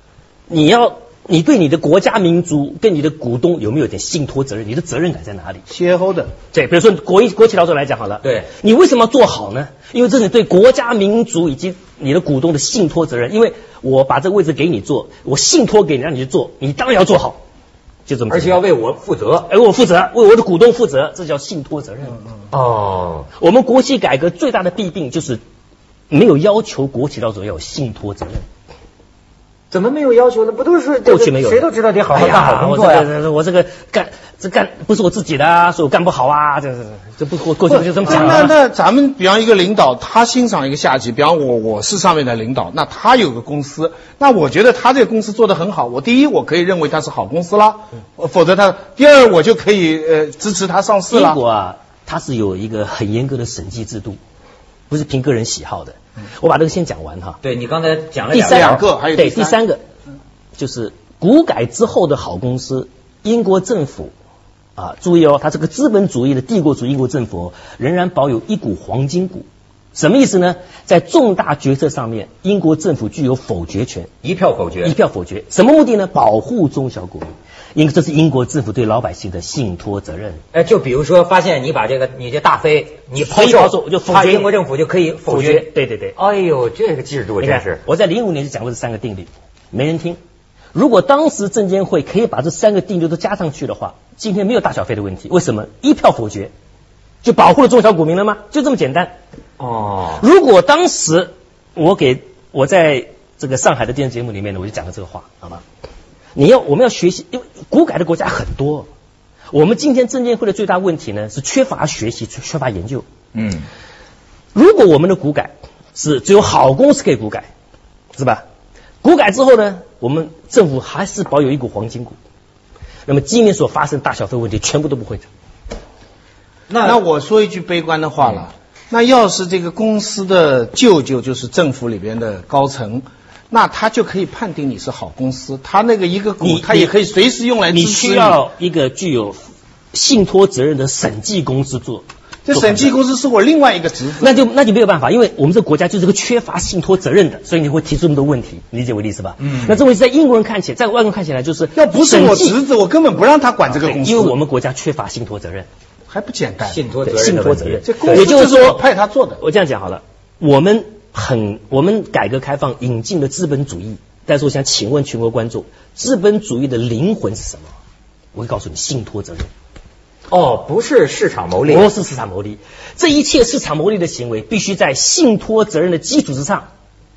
你要你对你的国家民族跟你的股东有没有点信托责任？你的责任感在哪里？ shareholder 对，比如说国一国企劳动来讲好了，对，你为什么要做好呢？因为这是你对国家、民族以及你的股东的信托责任。因为我把这个位置给你做，我信托给你让你去做，你当然要做好，就这么简单。而且要为我负责。哎，我负责，为我的股东负责，这叫信托责任。哦，我们国企改革最大的弊病就是没有要求国企劳动要有信托责任。怎么没有要求呢？不都是过去没有的，谁都知道得好好哎呀干好工作呀我这。个我这个干这干不是我自己的啊，所以我干不好啊，这这这不过过去就这么讲那啊。那咱们比方一个领导，他欣赏一个下级，比方我我是上面的领导，那他有个公司，那我觉得他这个公司做得很好，我第一我可以认为他是好公司啦，嗯呃否则他第二我就可以呃支持他上市英啦。国啊，它是有一个很严格的审计制度，不是凭个人喜好的。我把这个先讲完哈。对你刚才讲了第条三嗯两个还有对第第三三个就是股改之后的好公司，英国政府啊，注意哦，它这个资本主义的帝国主义英国政府哦仍然保有一股黄金股。什么意思呢？在重大决策上面，英国政府具有否决权，一票否决一。票否决。什么目的呢？保护中小股民。因这是英国政府对老百姓的信托责任。哎，就比如说，发现你把这个你这大飞你抛非售，抛售就否决他英国政府就可以否决。对对对。哎呦，这个制度你真看，是，我在零五年就讲过这三个定律，没人听。如果当时证监会可以把这三个定律都加上去的话，今天没有大小非的问题。为什么？一票否决就保护了中小股民了吗？就这么简单。哦，如果当时我给我在这个上海的电视节目里面呢，我就讲了这个话，好吗？你要我们要学习，因为股改的国家很多。我们今天证监会的最大问题呢是缺乏学习，缺缺乏研究。嗯，如果我们的股改是只有好公司可以股改，是吧？股改之后呢，我们政府还是保有一股黄金股。那么今年所发生大小非问题，全部都不会的。那那我说一句悲观的话嗯了，那要是这个公司的舅舅就是政府里边的高层。那他就可以判定你是好公司，他那个一个股，你他也可以随时用来支你持需要一个具有信托责任的审计公司做。这审计公司是我另外一个侄子。那就那就没有办法，因为我们这个国家就是个缺乏信托责任的，所以你会提出这么多问题，你理解我的意思吧？嗯。那这问题在英国人看起来，在外国人看起来就是要不是我审计啊侄子，我根本不让他管这个对公司，因为我们国家缺乏信托责任，还不简单。信托责对任，信托责任，这公司也就是就是我说派他做的我这样讲好了，我们很我们改革开放引进了资本主义，但是我想请问全国观众，资本主义的灵魂是什么？我会告诉你，信托责任。哦，不是市场牟利，不是市场牟利，这一切市场牟利的行为必须在信托责任的基础之上